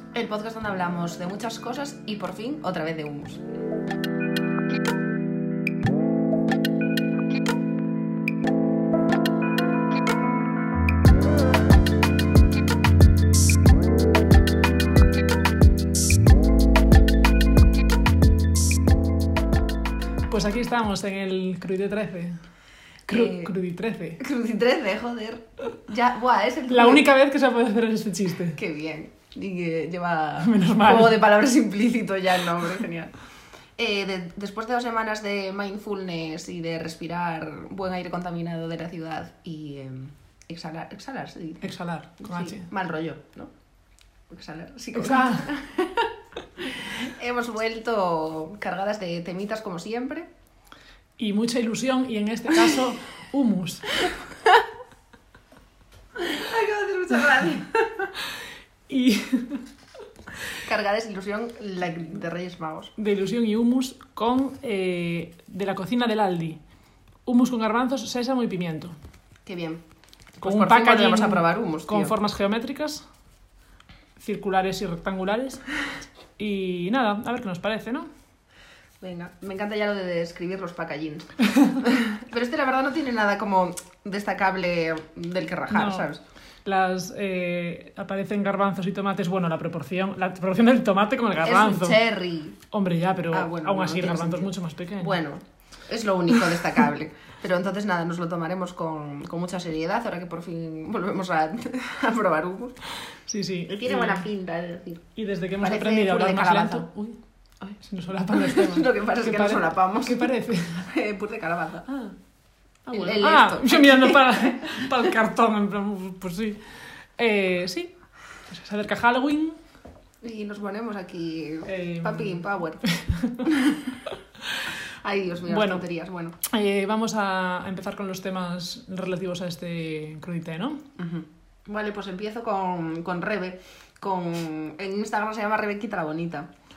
El podcast donde hablamos de muchas cosas y por fin otra vez de humus. Pues aquí estamos en el Cruite 13. Cru Eh, Crudi 13. Cruci 13, joder. Ya, buah, es el La única vez que se puede hacer es este chiste. Qué bien. Y que lleva Menos mal. juego de palabras implícito ya el nombre, genial. Eh, de- después de dos semanas de mindfulness y de respirar buen aire contaminado de la ciudad y eh, exhalar, exhalar, se dice. Exhalar, con Sí, H. mal rollo, ¿no? Exhalar, sí, con Exhalar. Hemos vuelto cargadas de temitas como siempre. Y mucha ilusión, y en este caso, humus. Acabo de hacer mucha gracia. Y Cargadas de ilusión la de Reyes Magos. de ilusión y humus con. eh, de la cocina del Aldi. Humus con garbanzos, sésamo y pimiento. Qué bien. Con Pues por fin packaging volvemos a probar hummus, Con tío. formas geométricas, circulares y rectangulares. Y nada, a ver qué nos parece, ¿no? Venga, me encanta ya lo de describir los packagings. Pero este, la verdad, no tiene nada como destacable del que rajar, No. ¿sabes? Las eh, aparecen garbanzos y tomates. Bueno, la proporción, la proporción del tomate con el garbanzo. Es un cherry. Hombre, ya, pero Ah, bueno, aún no, así el tiene garbanzo es sentido. mucho más pequeño. Bueno, es lo único destacable. Pero entonces, nada, nos lo tomaremos con, con mucha seriedad, ahora que por fin volvemos a, a probar hummus. sí, sí. Y tiene buena pinta, es decir. Y desde que hemos Parece aprendido a hablar puré de más calabaza. lento. Uy, ay, se nos solapan los temas. Lo que pasa es ¿Qué que nos pare- solapamos. ¿Qué parece? Eh, Pur de calabaza. Ah, ah, El- bueno. el Ah, esto. yo mirando para, para el cartón, en plan, uf, pues sí. Eh, sí, se acerca Halloween. Y nos ponemos aquí. Eh, Papi, power. Ay, Dios mío, Bueno. las tonterías. Bueno. Eh, vamos a empezar con los temas relativos a este crudité, ¿no? Ujú. Vale, pues empiezo con, con Rebe. Con, en Instagram se llama Rebequita la Bonita.